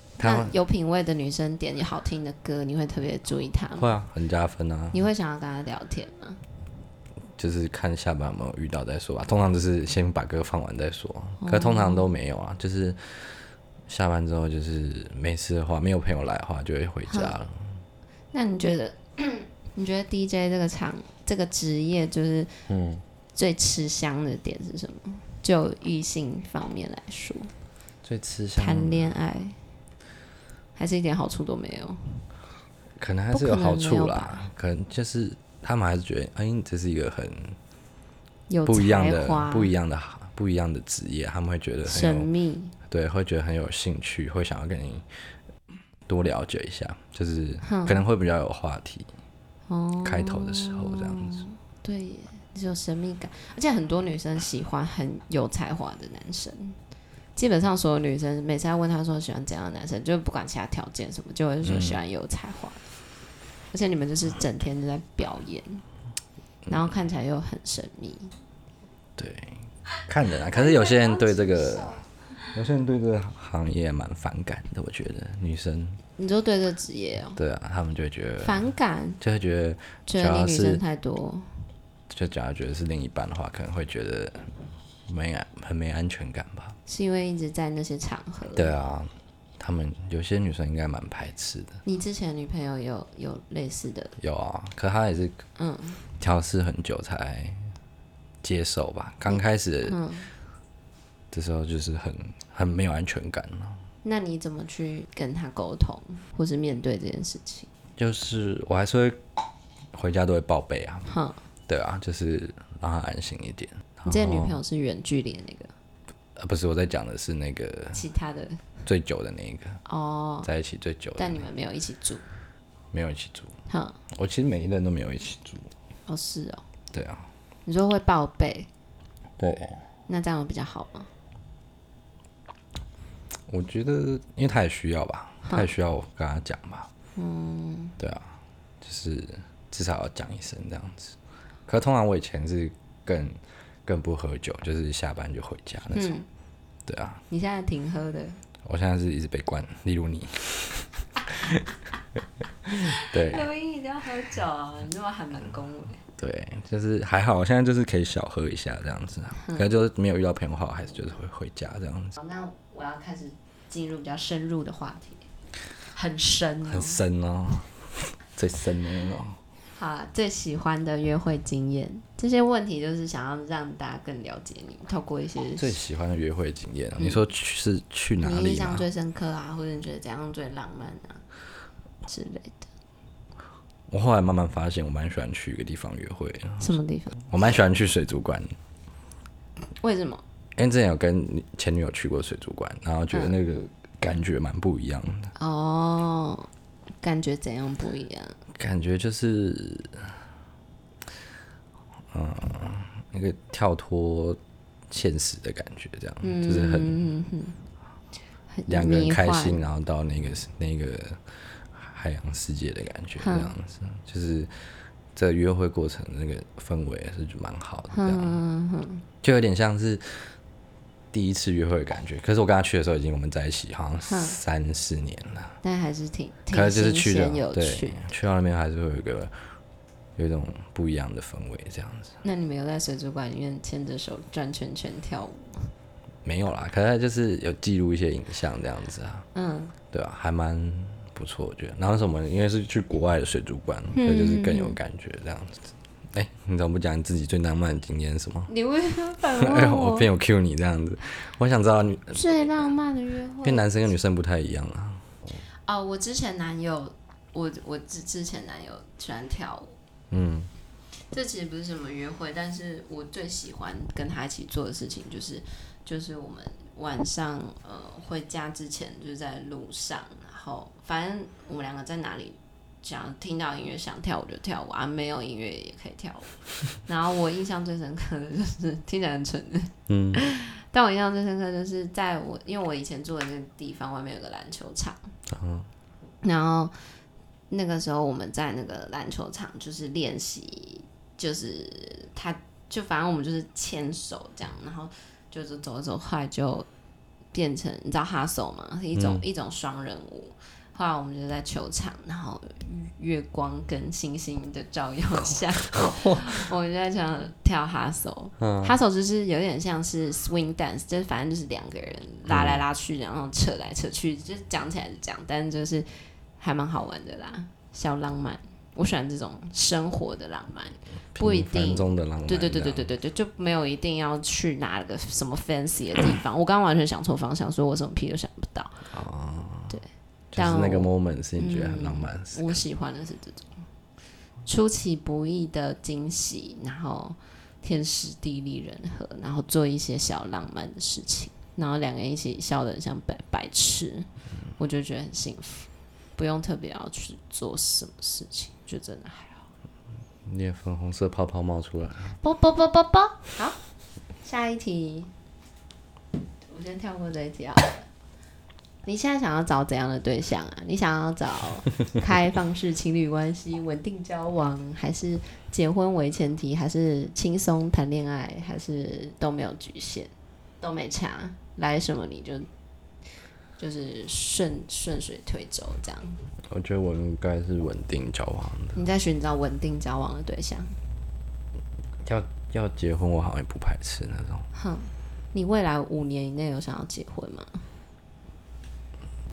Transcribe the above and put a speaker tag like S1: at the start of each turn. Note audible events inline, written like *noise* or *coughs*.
S1: 他
S2: 那
S1: 们
S2: 有品味的女生点你好听的歌，你会特别注意她吗？
S1: 会啊，很加分啊。
S2: 你会想要跟她聊天吗？
S1: 就是看下班有没有遇到再说吧。通常就是先把歌放完再说，
S2: 哦
S1: 可通常都没有啊。就是下班之后，就是没事的话，没有朋友来的话，就会回家了。
S2: 那你觉得， *coughs* 你觉得 DJ 这个场这个职业就是，
S1: 嗯
S2: 最吃香的点是什么？就异性方面来说，
S1: 最吃香，
S2: 谈恋爱还是一点好处都没有。
S1: 可能还是有好处啦。可能就是他们还是觉得，哎、这是一个很
S2: 有
S1: 不一样
S2: 才
S1: 的
S2: 华、、嗯
S1: 不一样的、不一样的职业，他们会觉得很
S2: 神
S1: 有
S2: 秘，
S1: 对，会觉得很有兴趣，会想要跟你多了解一下，就是可能会比较有话题。
S2: 哦
S1: 开头的时候这样子。
S2: 对耶，有神秘感，而且很多女生喜欢很有才华的男生。基本上所有女生每次要问她说喜欢怎样的男生，就不管其他条件什么，就会
S1: 嗯
S2: 说喜欢有才华的。而且你们就是整天都在表演，
S1: 嗯
S2: 然后看起来又很神秘。
S1: 对，看人啊。可是有些人对这个，有些人对这个行业蛮反感的。我觉得女生，
S2: 你就对这职业哦
S1: 对啊，他们就会觉得，
S2: 反感，
S1: 就会觉得，
S2: 觉得
S1: 主
S2: 你
S1: 要
S2: 女
S1: 是
S2: 生太多。
S1: 就假如觉得是另一半的话，可能会觉得没安，很没安全感吧。
S2: 是因为一直在那些场合，
S1: 对啊，他们有些女生应该蛮排斥的。
S2: 你之前的女朋友有有类似的，
S1: 有啊，可她也是，
S2: 嗯，
S1: 调试很久才接受吧。刚开始
S2: 嗯，
S1: 的时候就是很很没有安全感嘛
S2: 那你怎么去跟她沟通，或是面对这件事情？
S1: 就是我还是会回家都会报备啊，
S2: 哼，
S1: 对啊，就是让他安心一点。
S2: 你这个女朋友是远距离的那个，
S1: 呃，不是，我在讲的是那个
S2: 其他的
S1: 最久的那一个，
S2: 哦，
S1: 在一起最久的
S2: 但，你们没有一起住，
S1: 没有一起住。
S2: 哼，
S1: 我其实每一任都没有一起住。
S2: 哦是哦，
S1: 对啊，
S2: 你说会报备，
S1: 对，
S2: 那这样比较好吗？
S1: 我觉得因为他也需要吧，他也需要我跟他讲吧。嗯，对啊，就是至少要讲一声这样子。可通常我以前是更更不喝酒，就是下班就回家那种。对啊，
S2: 你现在挺喝的，
S1: 我现在是一直被关，例如你。对，
S2: 有意一定要喝酒啊，你那么还蛮恭维。
S1: 对，就是还好，现在就是可以小喝一下这样子啊，可能就是没有遇到朋友好，还是就是会回家这样子，
S2: 好，那我要开始进入比较深入的话题，很深哦、
S1: 很深哦，最深的那种。
S2: 好啦，最喜欢的约会经验，这些问题就是想要让大家更了解你，透过一些
S1: 最喜欢的约会经验、啊，你说去是去哪
S2: 嗯你印
S1: 里
S2: 象
S1: 吗？
S2: 最深刻啊，或者你觉得怎样最浪漫啊之类的，
S1: 我后来慢慢发现，我蛮喜欢去一个地方约会的，
S2: 什么地方？
S1: 我蛮喜欢去水族馆的，
S2: 为什么？
S1: 因为之前有跟你前女友去过水族馆，然后
S2: 嗯
S1: 觉得那个感觉蛮不一样的，
S2: 哦，感觉怎样不一样？
S1: 感觉就是，嗯，那个跳脱现实的感觉，这样、就是很
S2: 嗯哼哼，
S1: 两个人
S2: 迷
S1: 开
S2: 幻
S1: 心，然后到那个那个海洋世界的感觉，这样子，就是这约会过程那个氛围是蛮好的，这样，就有点像是第一次约会的感觉。可是我跟他去的时候，已经我们在一起好像三四年了，
S2: 但还是挺挺
S1: 可是就是
S2: 新
S1: 去
S2: 鲜
S1: 的
S2: 有
S1: 对
S2: 趣。，
S1: 去到那边还是会有一个有一种不一样的氛围，这样子。
S2: 那你们有在水族馆里面牵着手转圈圈跳舞？
S1: 没有啦，可是就是有记录一些影像这样子啊。嗯，对啊，还蛮不错，我觉得。然后那时候我们因为是去国外的水族馆，所
S2: 嗯
S1: 以就是更有感觉这样子。哎、你怎么不讲你自己最浪漫的经验是什么？
S2: 你为什么反
S1: *laughs* 哎、
S2: 问
S1: 我
S2: 我？
S1: 偏有 Q 你这样子，我想知道女，
S2: 最浪漫的约会
S1: 因为男生跟女生不太一样啊。
S2: 哦，我之前男友，我我之之前男友喜欢跳舞，
S1: 嗯，
S2: 这其实不是什么约会，但是我最喜欢跟他一起做的事情就是，就是我们晚上呃回家之前就是在路上，然后反正我们两个在哪里。想听到音乐想跳舞就跳舞啊，没有音乐也可以跳舞。然后我印象最深刻的就是听起来很蠢，
S1: 嗯，
S2: *laughs* 但我印象最深刻就是在我，因为我以前住的那个地方外面有个篮球场，然后那个时候我们在那个篮球场就是练习，就是他就反正我们就是牵手这样，然后就是走着走，后来就变成你知道哈手吗？是一种、一种双人舞。后来我们就在球场，然后月光跟星星的照耀下，我们就在球场跳哈手。哈手就是有点像是 swing dance，就是反正就是两个人拉来拉去，然后扯来扯去，就是讲起来是这样，但是就是还蛮好玩的啦，小浪漫。我喜欢这种生活的浪漫，不一
S1: 平凡
S2: 定
S1: 中的浪漫。啊
S2: 对对对对。对对对，就没有一定要去哪个什么 fancy 的地 *laughs* 方。我刚刚完全想错方向，所以我什么屁都想不到。
S1: 就是那个
S2: 但嗯
S1: moment 是你觉得很浪漫的事，
S2: 我喜欢的是这种出其不意的惊喜，然后天时地利人和，然后做一些小浪漫的事情，然后两个人一起笑得很像白白痴，我就觉得很幸福，不用特别要去做什么事情，就真的还好。
S1: 你的粉红色泡泡冒出来。
S2: 啵啵啵啵啵。好，下一题，我先跳过这一题啊。你现在想要找怎样的对象啊？你想要找开放式情侣关系、稳定交往，还是结婚为前提，还是轻松谈恋爱，还是都没有局限，都没差，来什么你就就是顺顺水推舟这样。
S1: 我觉得我应该是稳定交往的，
S2: 你在寻找稳定交往的对象，
S1: 要要结婚我好像也不排斥那种。
S2: 你未来五年以内有想要结婚吗？